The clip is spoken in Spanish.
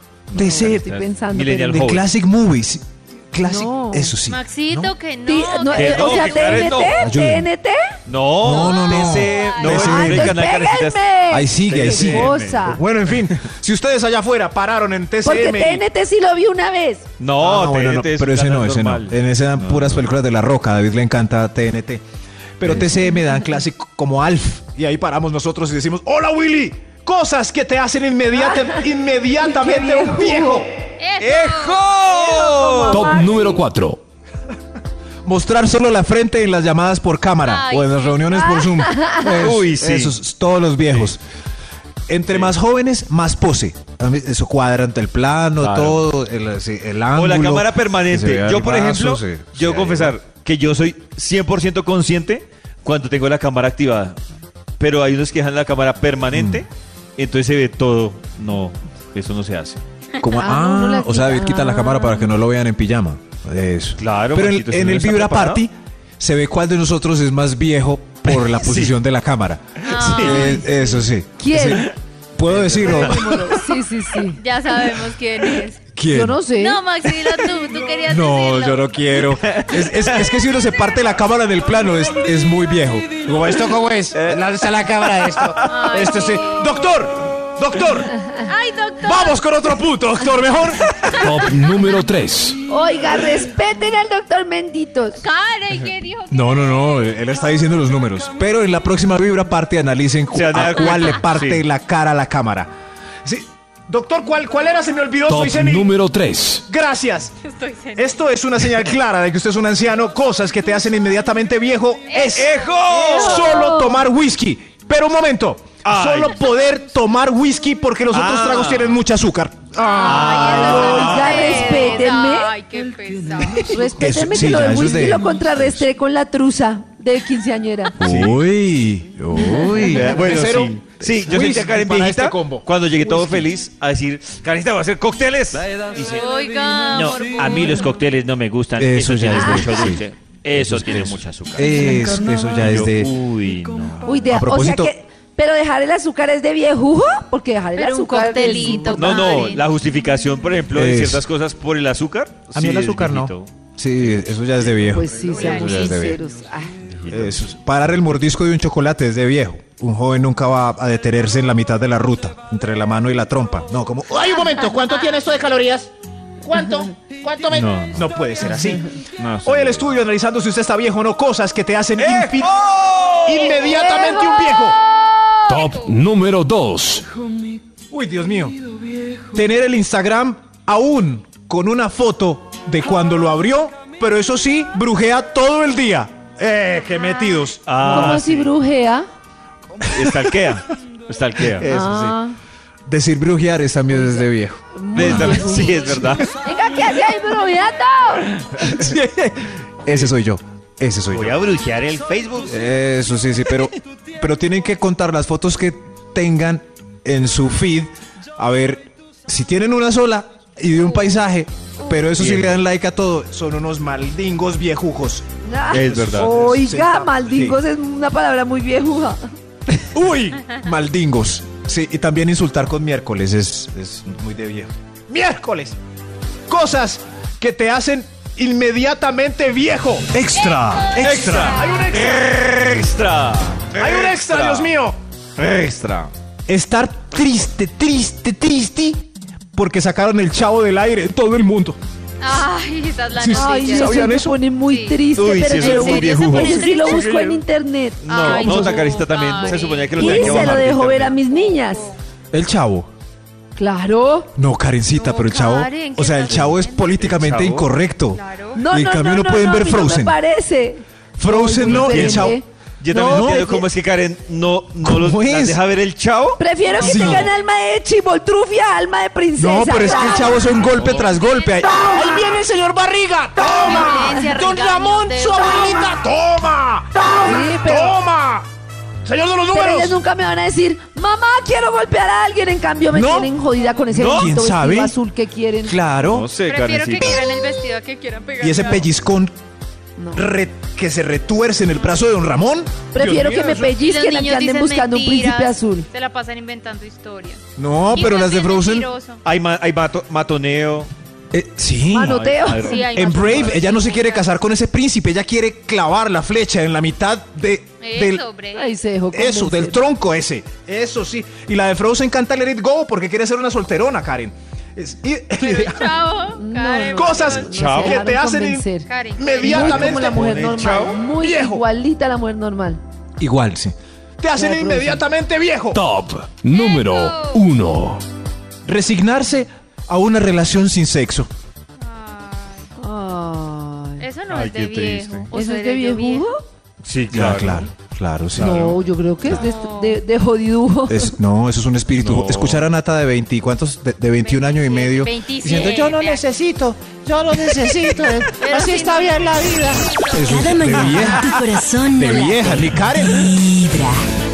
TCM. Estoy pensando. Millennial pero- de Hall. Classic Movies. Classic. No. Eso sí. Maxito, ¿no? que no. Ti- no, que- eh, no, o sea, que Karen no. TNT, Ayúdenme. TNT. No, No, no, Ah, no. TCM, no, TCM. el Ay, canal este Karencita es- péguenme. Ahí sigue, ahí Qué sigue. cosa. Bueno, pues, en fin, si ustedes allá afuera pararon en TCM. Porque y- TNT sí lo vi una vez. No, Ah, bueno, no, TNT es pero un ese no, canal ese no. normal. En ese dan puras películas de La Roca. A David le encanta TNT. Pero TCM dan clásico como Alf. Y ahí paramos nosotros y decimos, ¡Hola, Willy! Cosas que te hacen inmediata- inmediatamente un viejo. ¡Ejo! Top número 4. Mostrar solo la frente en las llamadas por cámara Ay, o en las sí. Ah. reuniones por Zoom. Es- Uy, sí. Esos, todos los viejos. Entre más jóvenes, más pose. A mí Eso cuadra ante el plano, Claro. todo, el, sí, el ángulo. O la cámara Ah, que se permanente. vea Yo, el por brazo, ejemplo, sí, sí, yo ahí. confesar que yo soy 100% consciente cuando tengo la cámara activada. Pero hay unos que dejan la cámara permanente, Mm. entonces se ve todo. No, eso no se hace. Como, Ah, no ah, la o sea, David quita. quita la cámara para que no lo vean en pijama. Eso. Claro, Pero en- Maxito, si en, uno el está Vibra preparado. Party se ve cuál de nosotros es más viejo por la Sí. posición de la cámara. Eh, eso sí. Ah. ¿Quién? Sí. Puedo decirlo. eh, Sí, sí, sí. Ya sabemos quién es. ¿Quién? Yo no sé. No, Maxi, dilo tú. Tú querías No, decirlo. yo no quiero. Es, es- es que si uno se parte la cámara del plano, es, es muy viejo. Como esto, como es. Eh. Lanza la cámara esto. Esto sí. ¡Doctor! ¡Doctor! Ay, doctor. ¡Vamos con otro punto, doctor! ¡Mejor! Top número 3. Oiga, respeten al doctor Menditos. Karen, ¿qué dijo? No, no, no, él está diciendo los números. Pero en la próxima Vibra parte analicen cu- Se van a a dar cuál cuenta. le parte Sí. la cara a la cámara. Sí. Doctor, ¿cuál, ¿cuál era? Se me olvidó, Top soy senil. número 3. Gracias. Estoy cenando. Esto es una señal clara de que usted es un anciano. Cosas que te hacen inmediatamente viejo es solo tomar whisky. Pero un momento, Ay. solo poder tomar whisky porque los otros Ah. tragos tienen mucha azúcar. Oiga, Ay, respétenme. Ay, qué pesado. Respétenme Eso- que sí, lo ya, del eso es whisky de- lo contrarresté con la truza de quinceañera. Uy, uy. Eh, Bueno, sí. Sí, yo sentí Whisky a Karen para viejita este combo. cuando llegué todo feliz a decir, Karencita, ¿va a hacer cócteles? Dice, Oiga, no, por a mí favor. los cócteles no me gustan. Eso Eso, ya ya es es mucho de- dulce. Eso tiene mucha azúcar. Es- eso ya es Yo, de... Uy, no. Uy, de, A o sea propósito- que, pero dejar el azúcar es de viejujo, porque dejar el Pero un azúcar es- coctelito. No, no, Ay. la justificación, por ejemplo, de Es- ciertas cosas por el azúcar. A mí sí el es azúcar no. viejito. Sí, eso ya es de viejo. Pues sí, seamos ya es de viejo. sinceros. Ay, Eso es- Parar el mordisco de un chocolate es de viejo. Un joven nunca va a detenerse en la mitad de la ruta, entre la mano y la trompa. No, como... Ay, un momento. ¿Cuánto tiene esto de calorías? ¿Cuánto? ¿Cuánto me.? No, no. No puede ser así. No, sí. Hoy el estudio analizando si usted está viejo o no, cosas que te hacen impi- inmediatamente un viejo. Top número 2. Uy, Dios mío. Tener el Instagram aún con una foto de cuando lo abrió, pero eso sí, brujea todo el día. Eh, qué metidos. ¿Cómo Ah, si brujea? estalquea. Estalquea. Eh, Ah. Decir brujear es también desde viejo. Estal- Sí, es verdad. Venga, ¿qué hace ahí brujeando? Ese soy yo. Ese soy yo. brujear el Facebook. Eso sí, sí, pero, pero tienen que contar las fotos que tengan en su feed. A ver, si tienen una sola y de un paisaje, pero eso sí le dan like a todo, son unos maldingos viejujos. Es verdad. Oiga, Sí. maldingos es una palabra muy viejuja. ¡Uy! Maldingos. Sí, y también insultar con miércoles es, es muy de viejo. ¡Miércoles! Cosas que te hacen inmediatamente viejo. Extra. ¡Hay un extra! Extra. ¡Hay un extra, Dios mío! Extra. Estar triste, triste, triste porque sacaron el chavo del aire todo el mundo. Ay, esa es la Sí, sí, Ay, noticia. sí, eso ¿sabían me eso? pone muy Sí. triste. Uy, sí, pero eso yo- es muy yo viejuno. sí triste, lo sí, busco en señor. internet. No, Ay, no, no, Zacarista también. Se Mari. suponía que lo Y tenía que se lo bajar de dejo ver a internet. mis niñas. El chavo. Claro. No, Karencita, No, pero el chavo. Karen, ¿qué o sea, el estás chavo es diciendo? políticamente El chavo. incorrecto. Claro. No, Y en no, cambio no, no pueden no, ver a mí no Frozen. me parece. Frozen Muy no, y el diferente. chavo. Yo también No, entiendo es que- cómo es que Karen no, no ¿Cómo los las es? deja ver el chao. Prefiero que Sí. tengan alma de chivoltrufia, alma de princesa. No, pero es que el chavo son golpe tras golpe. Ay, ¡Ahí viene el señor Barriga! ¡Toma! Violencia, ¡Don regaños, Ramón, de- su abuelita! ¡Toma! Sí, pero, ¡Toma! ¡Señor de los pero ellas números! nunca me van a decir, mamá, quiero golpear a alguien. En cambio, me No. tienen jodida con ese ¿No? bonito ¿Quién vestido sabe? azul que quieren. Claro. No sé, Prefiero que Karencita. quieran el vestido a que quieran pegar. Y ese pellizcón re- que se retuerce en el brazo de don Ramón. Prefiero que me pellizquen a que anden buscando un príncipe azul. Se la pasan inventando historias. No, Y pero las de también Frozen. mentiroso. Hay, ma- hay mato- matoneo. eh, sí. Manoteo. Ay, Sí, Ah, hay En más Brave, cosas. ella no se quiere casar con ese príncipe, ella quiere clavar la flecha en la mitad de, del, Eso, Brave. Ahí se dejó eso, del convencer. tronco ese. Eso sí. Y la de Frozen canta Let It Go porque quiere ser una solterona, Karen. Es- y- Chao, No, Karen. no, cosas Dios. Chao. se que te dejaron hacen convencer. Karen. Muy inmediatamente. como la mujer Ponen normal. chao, muy viejo. igualita a la mujer normal. Igual, sí. Te hacen La de Frozen. inmediatamente viejo. Top número Eso. 1. Resignarse a una relación sin sexo. Ay, Ay. Eso no Ay, es de qué triste. viejo. o ¿Eso soy es de yo viejugo? Sí, Ah, claro, sí. No, yo creo que es de, de, de jodidujo. Es- no, eso es un espíritu. No. Escuchar a Nata de 20, ¿cuántos? De, de 21 años y medio. 27. diciendo, yo no vea. necesito, yo no necesito. Eh, Pero si no- vida. Eso es Cada de mañana tu vieja. corazón De late. vieja, ni Karen. Vibra.